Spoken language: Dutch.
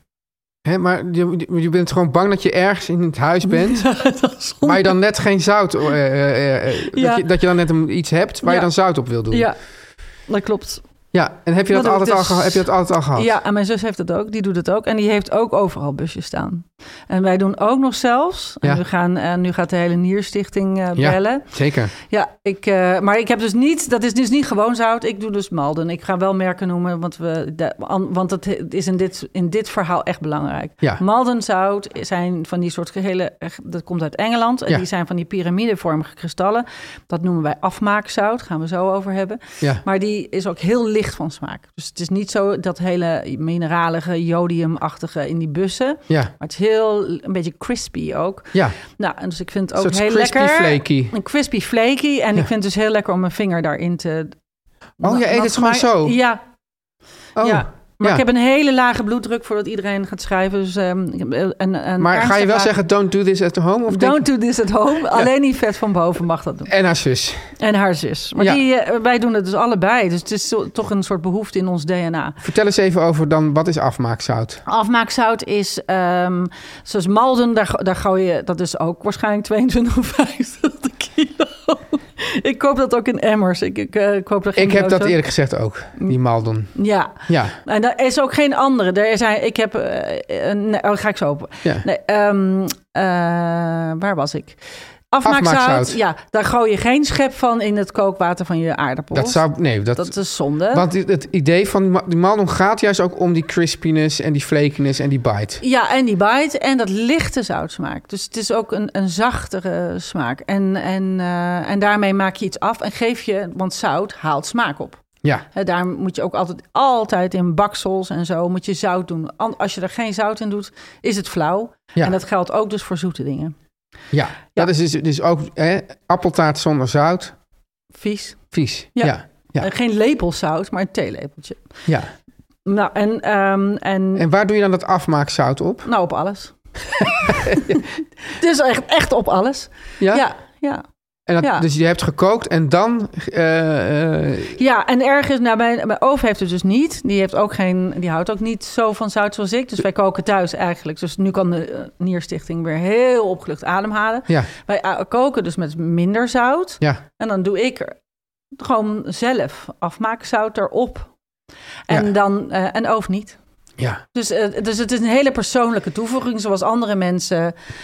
Hè, maar je, je- je bent gewoon bang dat je ergens in het huis bent, waar je dan net geen zout... eh, eh, eh, eh, Ja. dat, je, dat je dan net een- iets hebt waar Ja. je dan zout op wil doen. ja, dat klopt. Ja, En heb je dat, Dat heb ik altijd al dus- geha- heb je dat altijd al gehad? Ja, en mijn zus heeft dat ook. Die doet het ook. En die heeft ook overal busjes staan. En wij doen ook nog zelfs. Ja. En nu, gaan, eh, nu gaat de hele Nierstichting eh, Ja. bellen. Zeker. Ja, ik, eh, maar ik heb dus niet, dat is dus niet gewoon zout. Ik doe dus Malden. Ik ga wel merken noemen, want, we, de- an- want dat is in dit, in dit verhaal echt belangrijk. Ja. Maldenzout zijn van die soort gehele, dat komt uit Engeland. En Ja. die zijn van die piramidevormige kristallen. Dat noemen wij afmaakzout, gaan we zo over hebben. Ja. Maar die is ook heel licht van smaak. Dus het is niet zo dat hele mineralige, jodiumachtige in die bussen. Ja. Maar het is heel, een beetje crispy ook. Ja. Nou, en dus ik vind het ook Een soort heel crispy lekker. flaky. Een crispy flaky. En ik vind het dus heel lekker om mijn vinger daarin te... Oh, je eet nat het te gewoon maken. zo? Ja, Oh. ja. Maar Ja. ik heb een hele lage bloeddruk voordat iedereen gaat schrijven. Dus, ehm, ik heb een, een, een Maar ga je ernstig wel laag- zeggen, don't do this at home? Of denk- Don't do this at home. Alleen die vet van boven mag dat doen. En haar zus. En haar zus. Maar Ja. die, eh, wij doen het dus allebei. Dus het is zo- toch een soort behoefte in ons DNA. Vertel eens even over dan, wat is afmaakzout? Afmaakzout is, ehm, zoals Malden, daar, go- daar gooi je, dat is ook waarschijnlijk 22,50 de kilo. ik koop dat ook in emmers. Ik, ik, eh, koop er geen Ik heb dat dozen. eerlijk gezegd ook, Mm. die Maldon. Ja. Ja. En er is ook geen andere. Er zijn, ik heb, eh, een- nee, oh, ga ik zo op. Ja. Nee, ehm, eh, waar was ik? Afmaakzout, Afmaakzout. ja, daar gooi je geen schep van in het kookwater van je aardappels. Dat zou... Nee, dat... Dat is zonde. want het- het idee van die ma- die maldon gaat juist ook om die crispiness en die flakiness en die bite. Ja, en die bite en dat lichte zoutsmaak. Dus het is ook een, een zachtere smaak. En, en, eh, en daarmee maak je iets af en geef je... Want zout haalt smaak op. Ja, Hè, daar moet je ook altijd, altijd in baksels en zo moet je zout doen. An- Als je er geen zout in doet, is het flauw. Ja. En dat geldt ook dus voor zoete dingen. ja. dat is dus, dus ook hè, appeltaart zonder zout. Vies. Vies. Ja. Ja. Ja. Eh, Geen lepel zout, maar een theelepeltje. ja. Nou, en, ehm, en, En waar doe je dan dat afmaakzout op? nou op alles. dus echt, echt op alles. Ja. Ja, ja. En dat, ja. Dus je hebt gekookt en dan... eh, eh, Ja, en ergens, nou, mijn, mijn oven heeft het dus niet. Die, heeft ook geen, die houdt ook niet zo van zout zoals ik. Dus wij koken thuis eigenlijk. Dus nu kan de eh, Nierstichting weer heel opgelucht ademhalen. ja, Wij eh, koken dus met minder zout. ja. En dan doe ik er gewoon zelf afmaakzout erop. En, Ja. dan, eh, en of niet. Ja. Dus, eh, dus het is een hele persoonlijke toevoeging. Zoals andere mensen,